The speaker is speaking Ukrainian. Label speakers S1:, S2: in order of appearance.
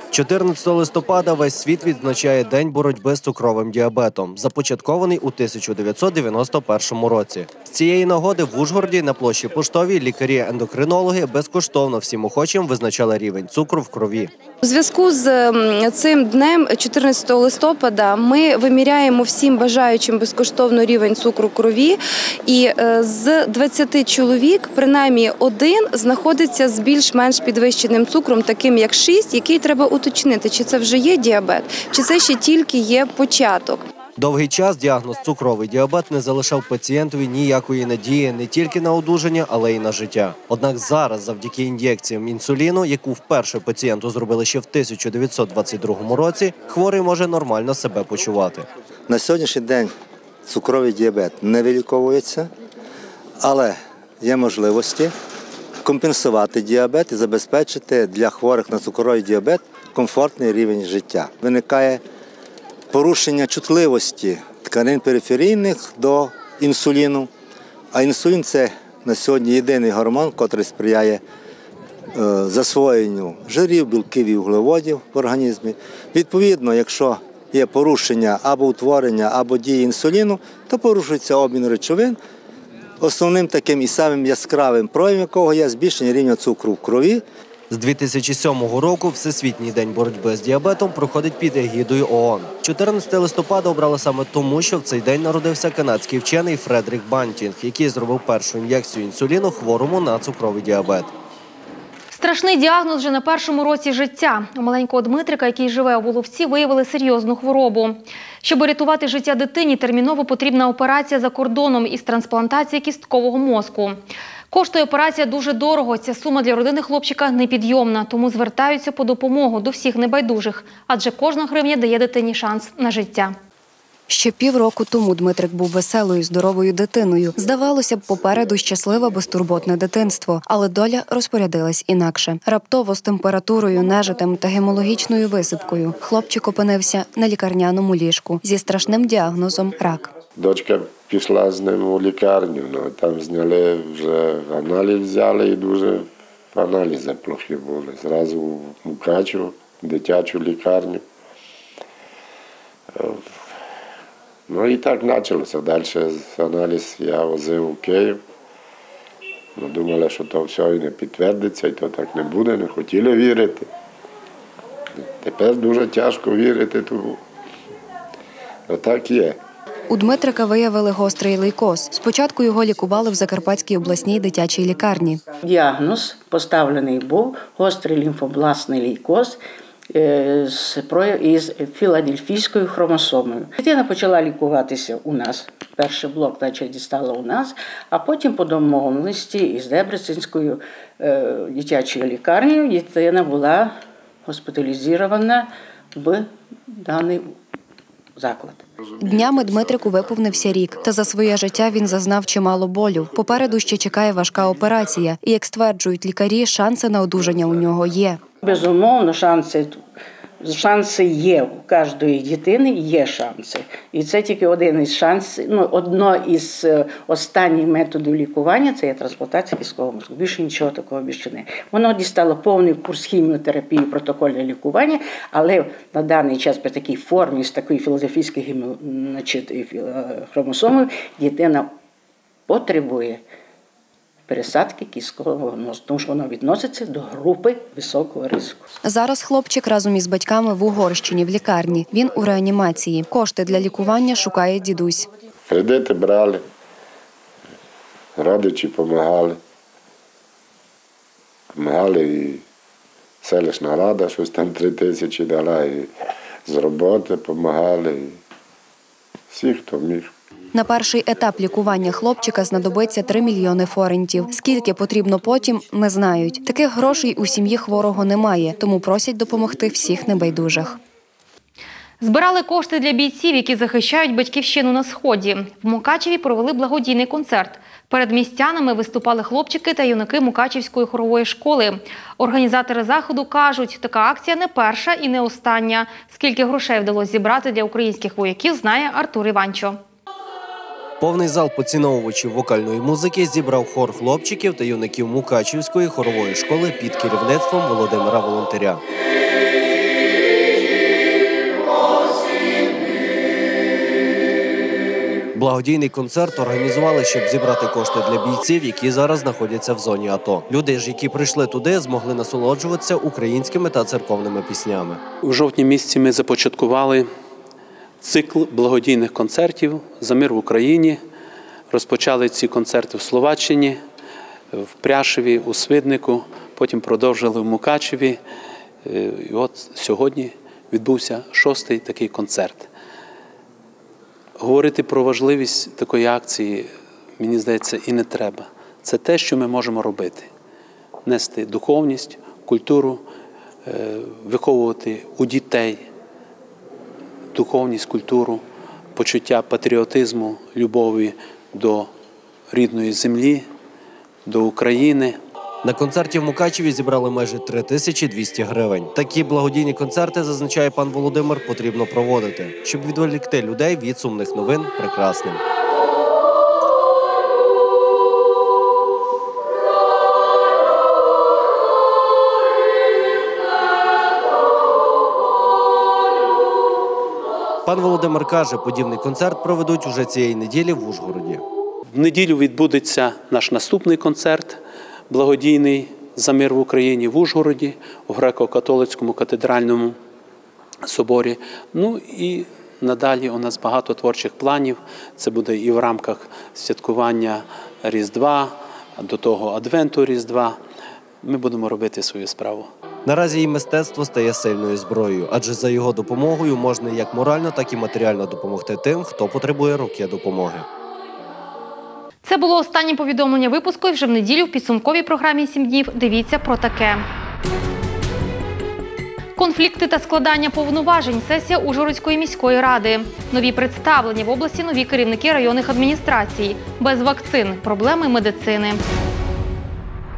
S1: 14 листопада весь світ відзначає День боротьби з цукровим діабетом, започаткований у 1991 році. З цієї нагоди в Ужгороді на площі Поштовій лікарі-ендокринологи безкоштовно всім охочим визначали рівень цукру в крові.
S2: У зв'язку з цим днем, 14 листопада, ми виміряємо всім бажаючим безкоштовно рівень цукру в крові. І е, з 20 чоловік, принаймні один знаходиться з більш-менш підвищеним цукром, таким як 6, який треба уточнити, чи це вже є діабет, чи це ще тільки є початок.
S1: Довгий час діагноз цукровий діабет не залишав пацієнтові ніякої надії не тільки на одужання, але й на життя. Однак зараз, завдяки ін'єкціям інсуліну, яку вперше пацієнту зробили ще в 1922 році, хворий може нормально себе почувати.
S3: На сьогоднішній день цукровий діабет не виліковується, але є можливості компенсувати діабет і забезпечити для хворих на цукровий діабет комфортний рівень життя. Виникає порушення чутливості тканин периферійних до інсуліну. А інсулін це на сьогодні єдиний гормон, який сприяє е, засвоєнню жирів, білків і вуглеводів в організмі. Відповідно, якщо є порушення або утворення, або дії інсуліну, то порушується обмін речовин. Основним таким і самим яскравим проявом якого є збільшення рівня цукру в крові.
S1: З 2007 року Всесвітній день боротьби з діабетом проходить під егідою ООН. 14 листопада обрали саме тому, що в цей день народився канадський вчений Фредрік Бантінг, який зробив першу ін'єкцію інсуліну хворому на цукровий діабет.
S4: Страшний діагноз вже на першому році життя. У маленького Дмитрика, який живе у Воловці, виявили серйозну хворобу. Щоб рятувати життя дитині, терміново потрібна операція за кордоном із трансплантації кісткового мозку. Коштує операція дуже дорого. Ця сума для родини хлопчика непідйомна, тому звертаються по допомогу до всіх небайдужих, адже кожна гривня дає дитині шанс на життя.
S5: Ще півроку тому Дмитрик був веселою, здоровою дитиною. Здавалося б, попереду щасливе безтурботне дитинство, але доля розпорядилась інакше. Раптово з температурою, нежитем та гемологічною висипкою хлопчик опинився на лікарняному ліжку зі страшним діагнозом рак.
S6: Дочка пішла з ним у лікарню, ну, там зняли вже аналіз взяли і дуже аналізи плохі були. Зразу в Мукачево, в дитячу лікарню. Е, Ну і так почалося. Далі аналіз я возив у Київ. Ну, думали, що то все і не підтвердиться, і то так не буде, не хотіли вірити. Тепер дуже тяжко вірити, тому отак є.
S5: У Дмитрика виявили гострий лейкоз. Спочатку його лікували в Закарпатській обласній дитячій лікарні.
S7: Діагноз поставлений був гострий лімфобластний лейкоз е, із філадельфійською хромосомою. Дитина почала лікуватися у нас. Перший блок наче дістала у нас, а потім по домовленості із Дебрецинською е, дитячою лікарнею дитина була госпіталізована в даний заклад.
S5: Днями Дмитрику виповнився рік, та за своє життя він зазнав чимало болю. Попереду ще чекає важка операція, і як стверджують лікарі, шанси на одужання у нього є.
S7: Безумовно, шанси, шанси є у кожної дитини, є шанси. І це тільки один із шансів, ну, одно із е, останніх методів лікування це є трансплантація кісткового мозку. Більше нічого такого більше не. Воно дістало повний курс хіміотерапії, протокольне лікування, але на даний час при такій формі, з такою філозофійською фі- е, хромосомою, дитина потребує пересадки кісткового мозку, тому що воно відноситься до групи високого ризику.
S5: Зараз хлопчик разом із батьками в Угорщині в лікарні. Він у реанімації. Кошти для лікування шукає дідусь.
S6: Кредити брали, родичі допомагали. Помагали і селищна рада, щось там три тисячі дала, і з роботи допомагали. І всі, хто міг.
S5: На перший етап лікування хлопчика знадобиться 3 мільйони форентів. Скільки потрібно потім, не знають. Таких грошей у сім'ї хворого немає, тому просять допомогти всіх небайдужих.
S4: Збирали кошти для бійців, які захищають батьківщину на сході. В Мукачеві провели благодійний концерт. Перед містянами виступали хлопчики та юнаки Мукачівської хорової школи. Організатори заходу кажуть, така акція не перша і не остання. Скільки грошей вдалося зібрати для українських вояків, знає Артур Іванчо.
S1: Повний зал поціновувачів вокальної музики зібрав хор хлопчиків та юнаків Мукачівської хорової школи під керівництвом Володимира Волонтеря. Благодійний концерт організували, щоб зібрати кошти для бійців, які зараз знаходяться в зоні АТО. Люди ж, які прийшли туди, змогли насолоджуватися українськими та церковними піснями.
S8: У жовтні місяці ми започаткували цикл благодійних концертів за мир в Україні. Розпочали ці концерти в Словаччині, в Пряшеві, у Свиднику, потім продовжили в Мукачеві. Е, І от сьогодні відбувся шостий такий концерт. Говорити про важливість такої акції, мені здається, і не треба. Це те, що ми можемо робити: нести духовність, культуру, е, виховувати у дітей духовність, культуру, почуття патріотизму, любові до рідної землі, до України.
S1: На концерті в Мукачеві зібрали майже 3200 гривень. Такі благодійні концерти, зазначає пан Володимир, потрібно проводити, щоб відволікти людей від сумних новин прекрасним. Пан Володимир каже, подібний концерт проведуть уже цієї неділі в Ужгороді.
S8: В неділю відбудеться наш наступний концерт благодійний за мир в Україні в Ужгороді, у греко-католицькому катедральному соборі. Ну і надалі у нас багато творчих планів. Це буде і в рамках святкування Різдва, до того Адвенту Різдва. Ми будемо робити свою справу.
S1: Наразі і мистецтво стає сильною зброєю, адже за його допомогою можна як морально, так і матеріально допомогти тим, хто потребує руки допомоги.
S4: Це було останнє повідомлення випуску. І вже в неділю в підсумковій програмі «7 днів дивіться про таке. Конфлікти та складання повноважень. Сесія Ужгородської міської ради. Нові представлені в області нові керівники районних адміністрацій. Без вакцин. Проблеми медицини.